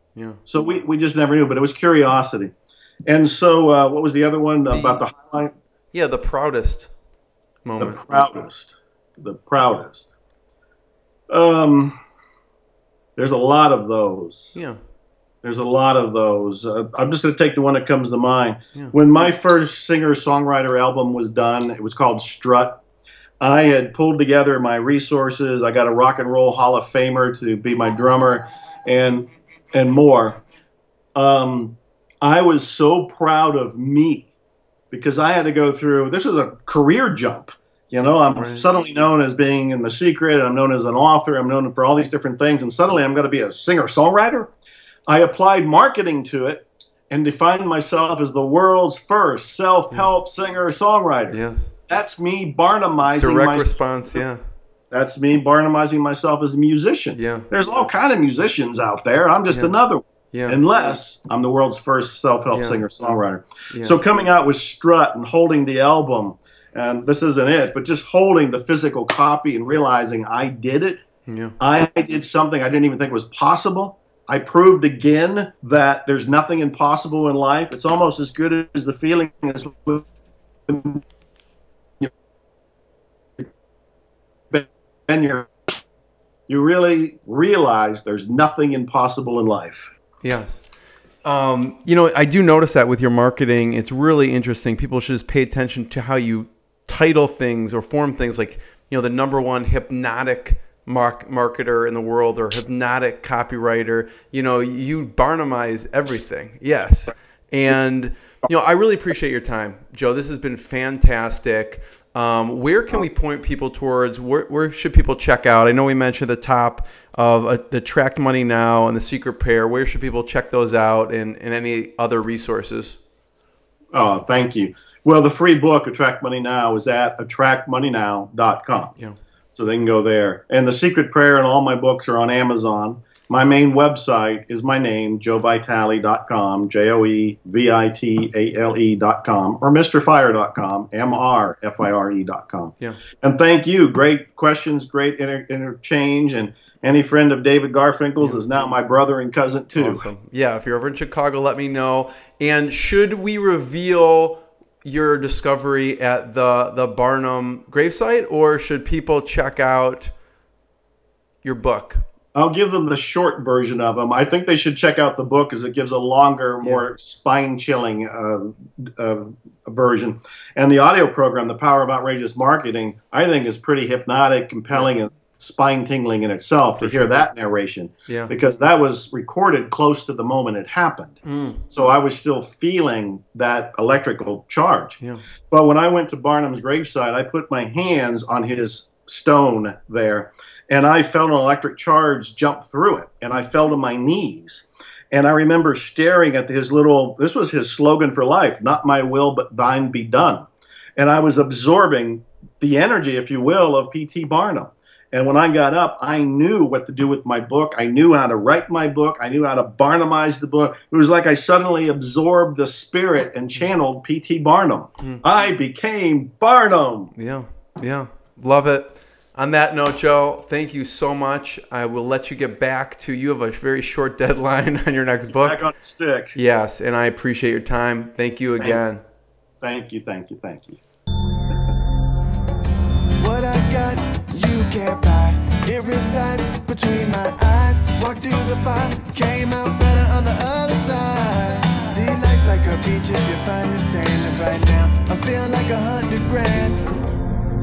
Yeah. So we, we just never knew, but it was curiosity. And so, uh, what was the other one about the highlight? Yeah. The proudest moment. The proudest. The proudest. Um, there's a lot of those. yeah. There's a lot of those. Uh, I'm just going to take the one that comes to mind. Yeah. When my first singer songwriter album was done, it was called Strut. I had pulled together my resources. I got a rock and roll Hall of Famer to be my drummer, and and more. Um, I was so proud of me because I had to go through this is a career jump. You know, I'm Right. suddenly known as being in the secret, and I'm known as an author, I'm known for all these different things, and suddenly I'm going to be a singer songwriter. I applied marketing to it and defined myself as the world's first self help singer songwriter. Yes. That's me Barnumizing Direct myself. response. Yeah. That's me Barnumizing myself as a musician. Yeah. There's all kind of musicians out there. I'm just Yeah. another one Yeah. unless I'm the world's first self-help Yeah. singer songwriter. yeah. So coming out with Strut and holding the album, and this isn't it, but just holding the physical copy and realizing I did it. yeah. I did something I didn't even think was possible. I proved again that there's nothing impossible in life. It's almost as good as the feeling as when when you're you really realize there's nothing impossible in life. Yes. Um, you know, I do notice that with your marketing, it's really interesting. People should just pay attention to how you title things or form things like, you know, the number one hypnotic mark- marketer in the world or hypnotic copywriter. You know, you Barnumize everything. Yes. And, you know, I really appreciate your time, Joe. This has been fantastic. Um, where can we point people towards? Where, where should people check out? I know we mentioned the top of uh, the Attract Money Now and the Secret Prayer. Where should people check those out and, and any other resources? Oh, thank you. Well, the free book, Attract Money Now, is at attractmoneynow.com. Yeah. So they can go there. And The Secret Prayer and all my books are on Amazon. My main website is my name, joevitale.com, J O E V I T A L E.com, or MrFire.com, M R F I R E.com. Yeah. And thank you. Great questions, great inter- interchange. And any friend of David Garfinkel's is now my brother and cousin, too. Awesome. Yeah, if you're ever in Chicago, let me know. And should we reveal your discovery at the the Barnum gravesite, or should people check out your book? I'll give them the short version of them. I think they should check out the book because it gives a longer, more spine-chilling uh, uh, version. And the audio program, The Power of Outrageous Marketing, I think is pretty hypnotic, compelling, and spine-tingling in itself to hear that narration Yeah. because that was recorded close to the moment it happened. Mm, So I was still feeling that electrical charge. yeah. But when I went to Barnum's gravesite, I put my hands on his stone there, and I felt an electric charge jump through it, and I fell to my knees. And I remember staring at his little, this was his slogan for life not my will, but thine be done. And I was absorbing the energy, if you will, of P.T. Barnum. And when I got up, I knew what to do with my book. I knew how to write my book. I knew how to Barnumize the book. It was like I suddenly absorbed the spirit and channeled P.T. Barnum. Mm. I became Barnum. Yeah, yeah, love it. On that note, Joe, thank you so much. I will let you get back to. You have a very short deadline on your next book. Back on the stick. Yes, and I appreciate your time. Thank you again. Thank you, thank you, thank you. What I got, you can't buy. It resides between my eyes. Walked through the fire, came out better on the other side. See, life's like a beach if you find the sand. And right now, I feel like a hundred grand.